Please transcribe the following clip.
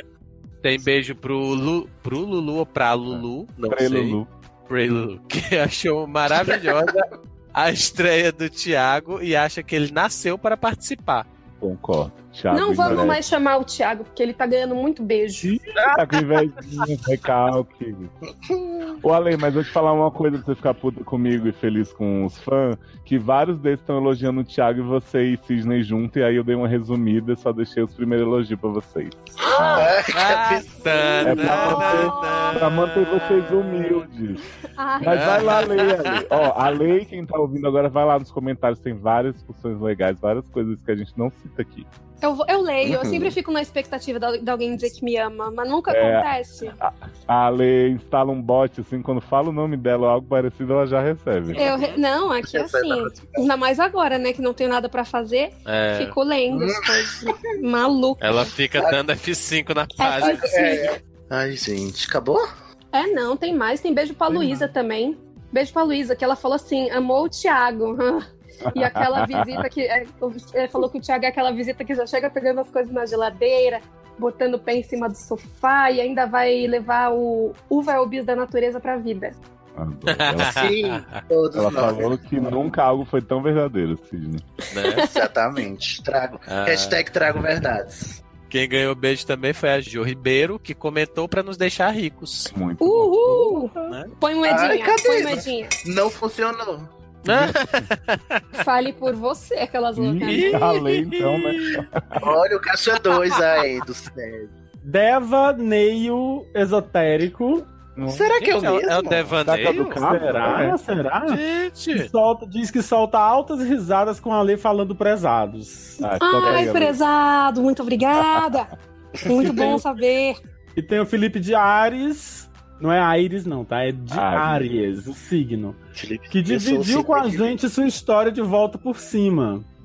Tem beijo pro, Lu, pro Lulu ou pra Lulu, não Pra sei. Lulu. Pra Lulu, que achou maravilhosa a estreia do Thiago e acha que ele nasceu para participar. Concordo. Thiago Não vamos Ingress. mais chamar o Thiago, porque ele tá ganhando muito beijo. Tá com invejinha, recalque. Ô, Ale, mas vou te falar uma coisa pra você ficar puto comigo e feliz com os fãs, que vários deles estão elogiando o Thiago e você e Cisney junto, e aí eu dei uma resumida e só deixei os primeiros elogios pra vocês. É Ah, pra manter, pra manter vocês humildes. Ai. Mas vai lá ler, Ale. Ó, a lei, quem tá ouvindo agora, vai lá nos comentários, tem várias discussões legais, várias coisas que a gente não cita aqui. Eu, vou- eu leio, eu Uhum. sempre fico na expectativa da- de, alguém dizer que me ama, mas nunca É. acontece. A Ale instala um bot, assim, quando fala o nome dela ou algo parecido, ela já recebe. Eu re- Não, aqui é Essa é assim. Ainda mais agora, né? Que não tenho nada pra fazer. É. Fico lendo as coisas. É Maluco. Ela fica dando F5 na Ah, página. é, F5. Ai, gente, acabou? É, não, tem mais. Tem beijo pra Luísa também. Beijo pra Luísa, que ela falou assim: amou o Thiago. E aquela visita que. é, o- é, falou que o Thiago é aquela visita que já chega pegando as coisas na geladeira, botando o pé em cima do sofá e ainda vai levar o uva é o bis da natureza pra vida. Ela- Ela falou que nunca algo foi tão verdadeiro, Sidney. né? Exatamente. Trago. Ah. Hashtag trago verdades. Quem ganhou beijo também foi a Jo Ribeiro, que comentou pra nos deixar ricos. Muito. Uhul! Põe moedinha, Ai, cadê? põe um moedinha. Não funcionou. Fale por você, aquelas loucas. Ale, então, né? Olha o caixa 2 aí do céu. Devaneio esotérico. Será que é o Gente, é o- mesmo? é o devaneio? Será? É. Será? Gente. Solta, diz que solta altas risadas com a lei falando prezados. Ah, né? Ai, prezado, muito obrigada. Muito bom saber. E tem o Felipe de Ares. Não é Aires, não, tá? É de Ares. Aries, o signo. que eu sou dividiu o com a signo. gente sua história de volta por cima.